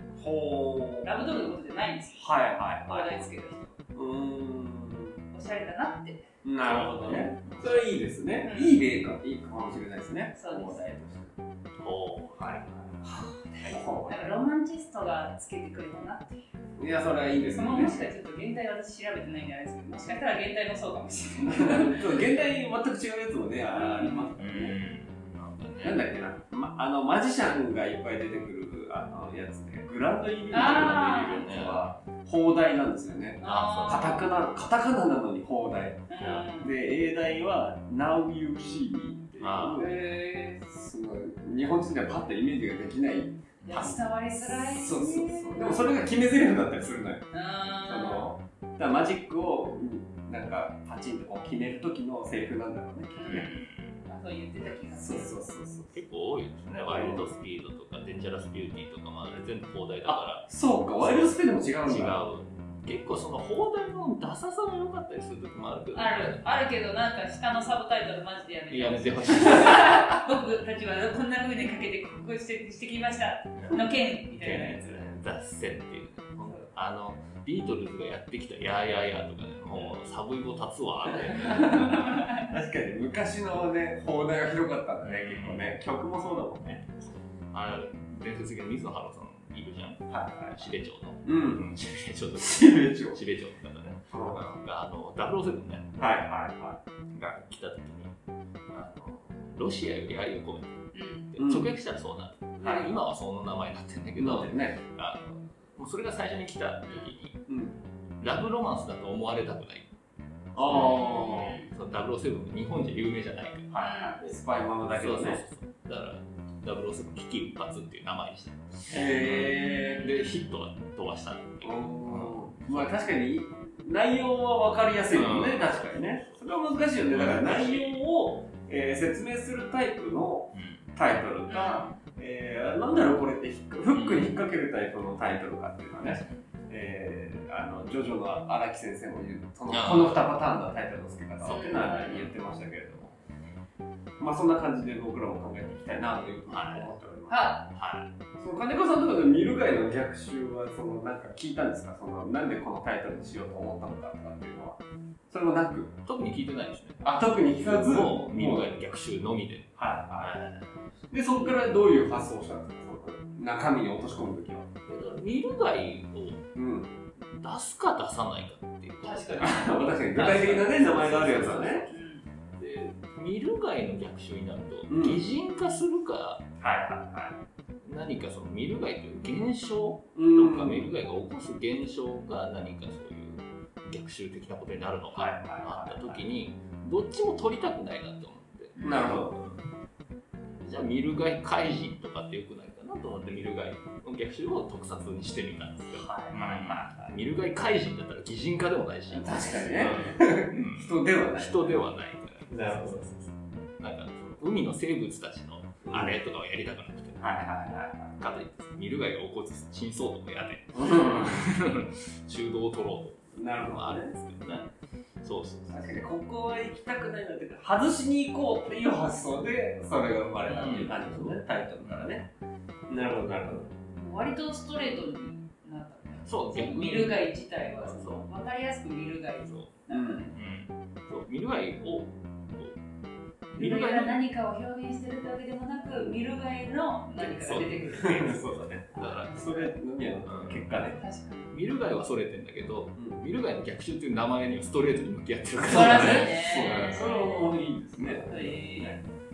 ほー。ラブドールのことじゃないんですよはいはいは話い。題つけた人うーおしゃれだなってん。なるほどね。それいいですね。うんいい例か、いいかもしれないですね。そうですお題として。ほー。はいはい。ほなんかロマンチストがつけてくれたなってーいや、それはいいですそね。のもしかちょっと現代私調べてないんであれですけどもしかしたら現代もそうかもしれない 現代に全く違うやつもね、ありますからね。ん。なんだね。なんだっけな、ま、あのマジシャンがいっぱい出てくるあのやつね、グランドイリュージョンっていうやつは放題なんですよね。あカタカナカタカナなのに放題。うんで、英題は Now You See Me っていうあへすごい日本人ではパッとイメージができない。ーいや伝わりづらいねそうそうそう。でもそれが決め台詞だったりするのよ。うそんのだからマジックをなんかパチンとこう決める時のセリフなんだろうね。きっとねあそう言ってた気がすそうるそうそうそう。結構多いですね。ワイルドスピードとか、デンジャラスビューティーとか、まあ、あれ全部放題だかそうか、ワイルドスピードも違ら。うん違だ。う。結構その放題のダサさが良かったりする時もあるけど、あるあるけどなんか下のサブタイトルマジでやめてやめてほしい。僕たちはこんな風にかけて克服してしてきましたの件みたいなやつ脱線っていうあのビートルズがやってきた「やーやーやー」とかねもうサブイボ立つわーって確かに昔のね放題が広かったんだね結構ね曲もそうだもんねあれ伝説的に水野晴郎さんいるじゃんはいは司令長のいうんうん司令長とかシルエチョ司令長とかねはいがあの007ねはいはが来た時にあのロシアより愛を込めてうんってうん直訳したらそうなる、いはい今はその名前になってるんだけ今ど、までねあのもうそれが最初に来た時にうんラブロマンスだと思われたくないあはその007が日本じゃ有名じゃないからいはいスパイママだけどねそうそうそうだから007危機一発っていう名前にしたへでヒットは飛ばしたんだけえどまあ確かに内容は分かりやすいもんねうん確かにねそれは難しいよねだから内容をえー説明するタイプのうんタイトルかえー、なんだろうこれってひっかフックに引っ掛けるタイプのタイトルかっていうのはねえー、あのジョジョの荒木先生も言うそのあーこの2パターンのタイトルの付け方っていうのは言ってましたけれども、まあ、そんな感じで僕らも考えていきたいなというふうに思っております、ははその金子さんとかで見る会の逆襲はそのなんか聞いたんですかそのなんでこのタイトルにしようと思ったのかとかっていうのはそれもなくい特に聞いてないですねあ特に聞かずもう見るはがい逆襲のみではいでそこからどういう発想をしたんですかその中身に落とし込む時は見るがいをうん出すか出さないかっていう確かに確かに具体的なね名前があるやつはねいうんで見るがいの逆襲になると、うん擬人化するかはいはいはい何かその見るがいという現象とうんか見るがいが起こす現象が何かそういう逆襲的なことになるのかはいはいはいあった時にどっちも取りたくないなと思ってなるほど。じゃあミルガイ怪人とかってよくないかなと思ってミルガイの逆襲を特撮にしてみたんですよはいはいミルガイ怪人だったら擬人化でもないし確かにね、うん人ではない。人ではないからなるほどそうそうそうなんかその海の生物たちのあれとかはやりたくなくて、はいはかといってミルガイが起こす真相とかや でいは中道を取ろうい。なるとほかどあるね。んですけどねそうそうそう確かにここは行きたくないなっていうか外しに行こうっていう発想でそれが生まれたっていう感じですね、タイトルからね。なるほどなるほど。な割とストレートになったねそう逆にミルガイ自体はそう分かりやすくミルガイそう,、なんかねうん、そう見るがいをこう見ミルるガがイがい何かを表現してるってわけでもなくミルガイの何かが出てく るそうだね。だからそれのみやうん結果ね。確かに見るがいはそれてんだけどうん見るがいの逆襲っていう名前にはストレートに向き合ってるか素晴ららしいそうだねね。それはいいですね。え